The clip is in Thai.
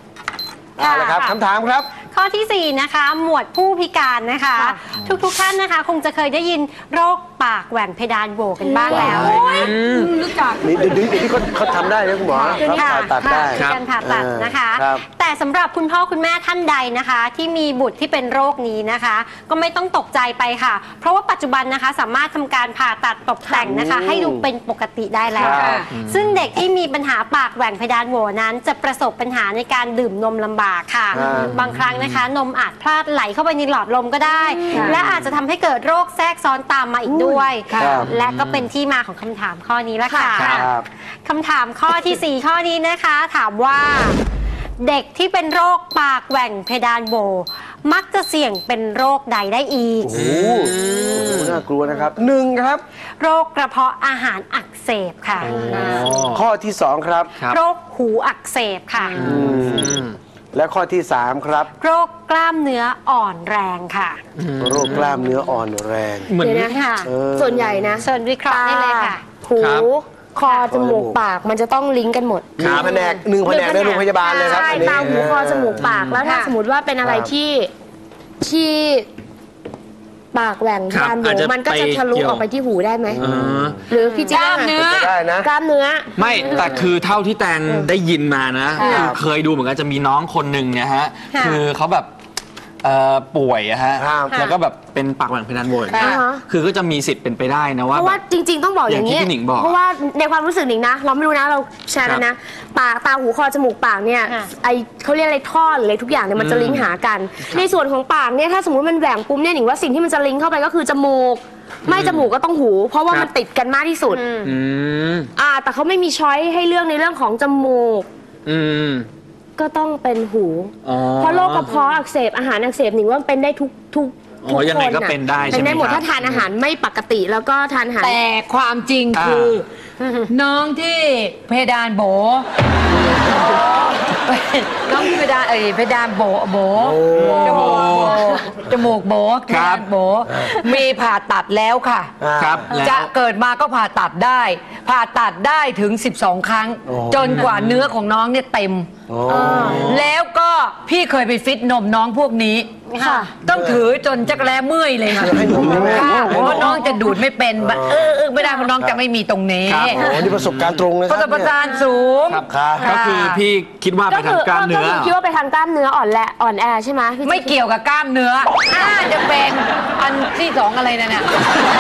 เอาละครับคำถามครับ ข้อทีสี่ 4 นะคะ หมวดผู้พิการนะคะ ทุกๆท่านนะคะ คงจะเคยได้ยินโรคปากแหว่งเพดานโหวกันบ้างแล้วรู้จัก นี่เดี๋ยวเดี๋ยวนี้เขาเขาทำได้นะคุณหมอเขาค่ะผ่าตัดได้ ค่ะการผ่าตัดนะคะเออครับ แต่สำหรับคุณพ่อคุณแม่ท่านใดนะคะ ที่มีบุตรที่เป็นโรคนี้นะคะ ก็ไม่ต้องตกใจไปค่ะ เพราะว่าปัจจุบันนะคะสามารถทำการผ่าตัดตกแต่งนะคะ ให้ดูเป็นปกติได้แล้วครับค่ะ ซึ่งเด็กที่มีปัญหาปากแหว่งเพดานโหวนั้น จะประสบปัญหาในการดื่มนมลำบากค่ะครับบางครั้งนะคะ นมอาจพลาดไหลเข้าไปในหลอดลมก็ได้ และอาจจะทำให้เกิดโรคแทรกซ้อนตามมาอีกด้วยครับและก็เป็นที่มาของคำถามข้อนี้ละค่ะครับ คำถามข้อทีสี่ 4 ข้อนี้นะคะ ถามว่า เด็กที่เป็นโรคปากแหว่งเพดานโหวมักจะเสี่ยงเป็นโรคใดได้อีก โอ้โหน่ากลัวนะครับหนึ่งครับ โรคกระเพาะอาหารอักเสบค่ะ ข้อที่สองครับ ครับ โรคหูอักเสบค่ะ และข้อที่สามครับโรคกล้ามเนื้ออ่อนแรงค่ะ โรคกล้ามเนื้ออ่อนแรง เหมือน เดี๋ยวนะค่ะ เออ ส่วนใหญ่นะเชิญวิเคราะห์ได้เลยค่ะหูครับคอจมูกปากมันจะต้องลิงก์กันหมดหนึ่งแผนกหนึ่งแผนกในโรงพยาบาลเลยครับใช่อันนี้ ตาหูคอจมูกปากแล้วถ้าค่ะ สมมติว่าเป็นอะไรครับ ที่ที่ ปากแหว่งครับทานหูอาจจะมันก็จะไปทะลุเกี่ยว ออกไปที่หูได้ไหมอ่า หรือพี่จิ๊กล้ามเนื้อ จะได้นะ กล้ามเนื้อ ไม่แต่คือเท่าที่แตงได้ยินมานะคือเคยดูเหมือนกันจะมีน้องคนหนึ่งเนี่ยฮะค่ะคือเขาแบบ เอ่อป่วยอะฮะครับ แล้วก็แบบเป็นปากแหว่งเพดานโหวอย่างเงี้ยอ่าฮะ คือก็จะมีสิทธิ์เป็นไปได้นะเพว่าราะแบว่าบ จริง ๆ ต้องบอกอย่างนี้อย่างที่พี่หนิงบอกเพราะว่าในความรู้สึกหนิงนะ เราไม่รู้นะเราแชร์กันนะปากตาหูคอจมูกปากเนี่ยค่ะ ไอเขาเรียกอะไรท่อหรืออะไรทุกอย่างเนี่ยมันจะลิงก์หากัน ในส่วนของปากเนี่ยถ้าสมมติมันแหว่งปุ๊บเนี่ยหนิงว่าสิ่งที่มันจะลิงก์เข้าไปก็คือจมูก ไม่จมูกก็ต้องหู เพราะว่าครับ มันติดกันมากที่สุดอืมอ่าแต่เขาไม่มีช้อยให้เลือกในเรื่องของจมูก อืม ก็ต้องเป็นหู อ๋อ เพราะโรคกระเพาะอักเสบอาหารอักเสบหนิงว่ามันเป็นได้ทุกทุกอ๋อทุกยังไงคนก็น่ะเป็นได้ใช่ไหมเป็นได้หมดครับ ถ้าทานอาหารไม่ปกติแล้วก็ทานอาหาร แต่ความจริงคือ น้องที่เพดานโบ น้องที่เพดานเอ้ยเพดานโบโบจมูกโบจมูกโบเพครัดาบนโบมีผ่าตัดแล้วค่ะ อ่า ครับแล้วจะเกิดมาก็ผ่าตัดได้ ผ่าตัดได้ถึง 12 ครั้งโอ้จนกว่าเนื้อของน้องเนี่ยเต็มโอ้แล้วก็พี่เคยไปฟิตนมน้องพวกนี้ค่ะ ต้องถือจนจักรแร้เมื่อยเลยค่ะให้นมใช่ไหมค่ะให้นมเพราะน้องจะดูดไม่เป็นแบบเออเออไม่ได้เพราะน้องจะไม่มีตรงนี้ครับโอ้นี่ประสบการณ์ตรงเลยคปรับระสบการณ์สูงครับครับก็คือพี่คิดว่าไปก็คือทำกล้ามเนื้อก็คือคิดว่าไปทางกล้ามเนื้ออ่อนแลอ่อนแอใช่ไหมพี่จิ๊ไม่เกี่ยวกับกล้ามเนื้อน่าจะเป็นอันที่สองอะไรนั่นน่ะ